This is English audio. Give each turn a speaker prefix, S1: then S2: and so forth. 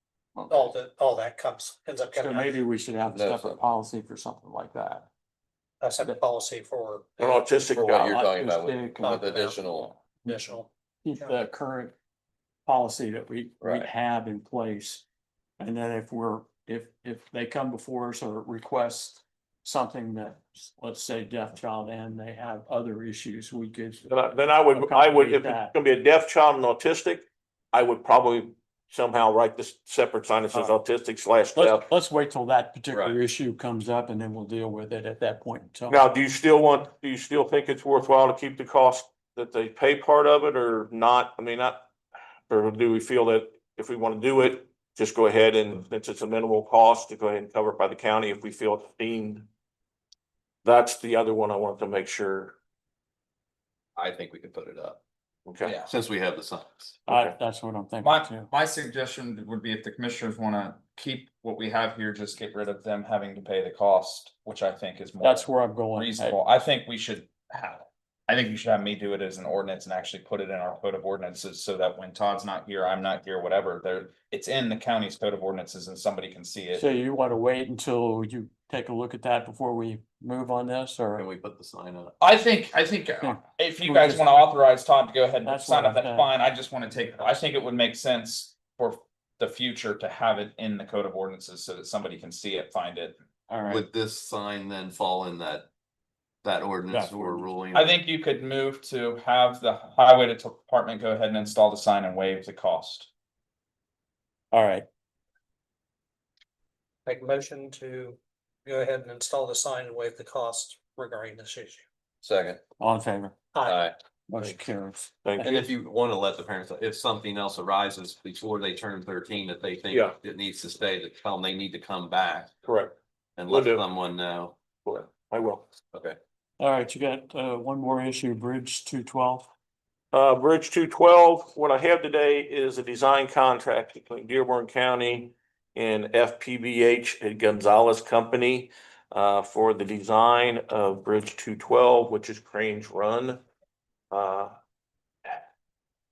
S1: Okay.
S2: all that, all that comes, ends up
S1: So
S2: coming out,
S1: maybe we should have a
S3: That's-
S1: separate policy for something like that.
S2: a separate policy for
S4: An autistic
S3: For what
S4: guy,
S3: you're talking about with-
S1: Autistic and-
S3: with additional,
S2: additional.
S1: Keep the current policy that we, we
S3: Right.
S1: have in place. And then if we're, if, if they come before us or request something that, let's say deaf child and they have other issues, we could.
S4: Then I, then I would, I would, if it's
S1: Accommodate that.
S4: gonna be a deaf child and autistic, I would probably somehow write this separate sign that says
S1: Alright.
S4: autistic slash deaf.
S1: Oh. Let's, let's wait till that particular
S3: Right.
S1: issue comes up and then we'll deal with it at that point. in time.
S4: Now, do you still want, do you still think it's worthwhile to keep the cost that they pay part of it or not? I mean, not, or do we feel that if we want to do it, just go ahead and since it's a minimal cost to go ahead and cover it by the county if we feel it's deemed? That's the other one I wanted to make sure.
S3: I think we could put it up,
S4: Okay.
S3: since we have the signs.
S1: I, that's what I'm thinking
S5: My,
S1: too.
S5: my suggestion would be if the commissioners wanna keep what we have here, just get rid of them having to pay the cost, which I think is more.
S1: That's where I'm going.
S5: Reasonable, I think we should have, I think you should have me do it as an ordinance and actually put it in our code of ordinances, so that when Todd's not here, I'm not here, whatever, there. It's in the county's code of ordinances and somebody can see
S1: So
S5: it,
S1: you want to wait until you take a look at that before we move on this or?
S3: Can we put the sign up?
S5: I think, I think, uh,
S1: Yeah.
S5: if you
S1: We
S5: guys
S1: just-
S5: wanna authorize Todd to go ahead and
S1: Hmm. That's
S5: sign
S1: what
S5: up,
S1: I'm
S5: that's
S1: saying.
S5: fine, I just wanna take, I think it would make sense. For the future to have it in the code of ordinances, so that somebody can see it, find it.
S1: All right.
S3: Would this sign then fall in that, that ordinance
S1: That
S3: or
S1: ordinance.
S3: ruling?
S5: I think you could move to have the highway department go ahead and install the sign and waive the cost.
S1: All right.
S2: Make a motion to go ahead and install the sign and waive the cost regarding this issue.
S3: Second,
S1: All in favor?
S2: Aye.
S3: alright,
S1: Motion carries.
S4: Thank
S3: and if you wanna let the parents, know, if something else arises before they turn thirteen that they think
S4: Yeah.
S3: it needs to stay, to tell them they need to come back
S4: Correct.
S3: and
S4: Will
S3: let
S4: do.
S3: someone know.
S4: I will.
S3: Okay.
S1: All right, you got uh one more issue, Bridge two twelve.
S4: Uh, Bridge two twelve, what I have today is a design contract between Dearborn County and FPBH and Gonzalez Company uh, for the design of Bridge two twelve, which is Cranes Run. Uh,